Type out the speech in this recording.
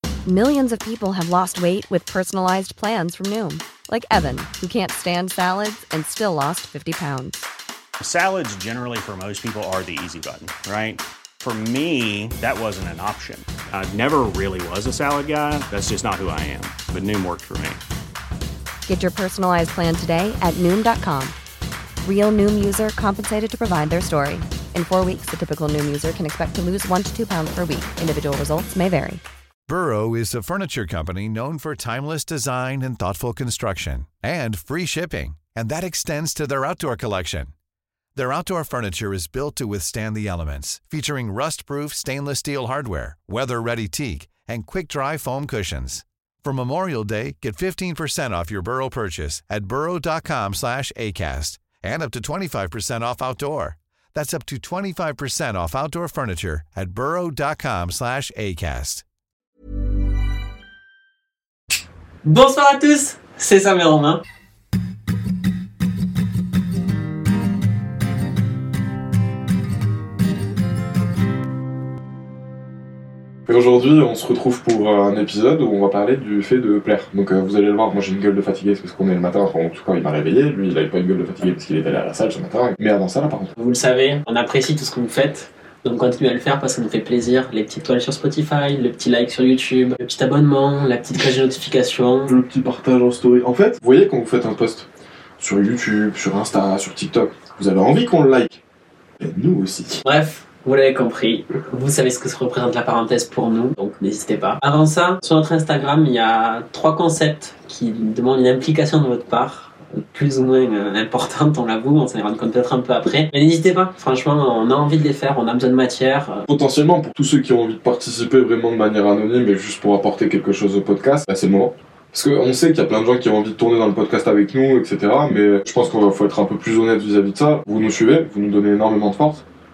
Millions of people have lost weight with personalized plans from Noom, like Evan, who can't stand salads and still lost 50 pounds. Salads, generally, for most people, are the easy button, right? For me, that wasn't an option. I never really was a salad guy. That's just not who I am. But Noom worked for me. Get your personalized plan today at Noom.com. Real Noom user compensated to provide their story. In four weeks, the typical Noom user can expect to lose one to two pounds per week. Individual results may vary. Burrow is a furniture company known for timeless design and thoughtful construction and free shipping, and that extends to their outdoor collection. Their outdoor furniture is built to withstand the elements, featuring rust-proof stainless steel hardware, weather-ready teak, and quick-dry foam cushions. For Memorial Day, get 15% off your Burrow purchase at burrow.com slash ACAST and up to 25% off outdoor. That's up to 25% off outdoor furniture at burrow.com slash ACAST. Bonsoir à tous, c'est Sam et Romain. Et aujourd'hui, on se retrouve pour un épisode où on va parler du fait de plaire. Donc euh, vous allez le voir, moi j'ai une gueule de fatigué parce qu'on est le matin, enfin, en tout cas il m'a réveillé, lui il avait pas une gueule de fatigué parce qu'il était allé à la salle ce matin. Mais avant ça là par contre. Vous le savez, on apprécie tout ce que vous faites. Donc continuez à le faire parce que ça nous fait plaisir. Les petites toiles sur Spotify, le petit like sur YouTube, le petit abonnement, la petite cloche de notification. Le petit partage en story. En fait, vous voyez quand vous faites un post sur YouTube, sur Insta, sur TikTok, vous avez envie qu'on le like. Et nous aussi. Bref, vous l'avez compris, vous savez ce que se représente la parenthèse pour nous, donc n'hésitez pas. Avant ça, sur notre Instagram, il y a trois concepts qui demandent une implication de votre part, plus ou moins euh, importante, on l'avoue, on s'en est rendu compte peut-être un peu après. Mais n'hésitez pas, franchement, on a envie de les faire, on a besoin de matière. euh, Potentiellement, pour tous ceux qui ont envie de participer vraiment de manière anonyme et juste pour apporter quelque chose au podcast, bah, c'est le. Parce qu'on sait qu'il y a plein de gens qui ont envie de tourner dans le podcast avec nous, etc. Mais je pense qu'il faut être un peu plus honnête vis-à-vis de ça. Vous nous suivez, vous nous donnez énormément de force.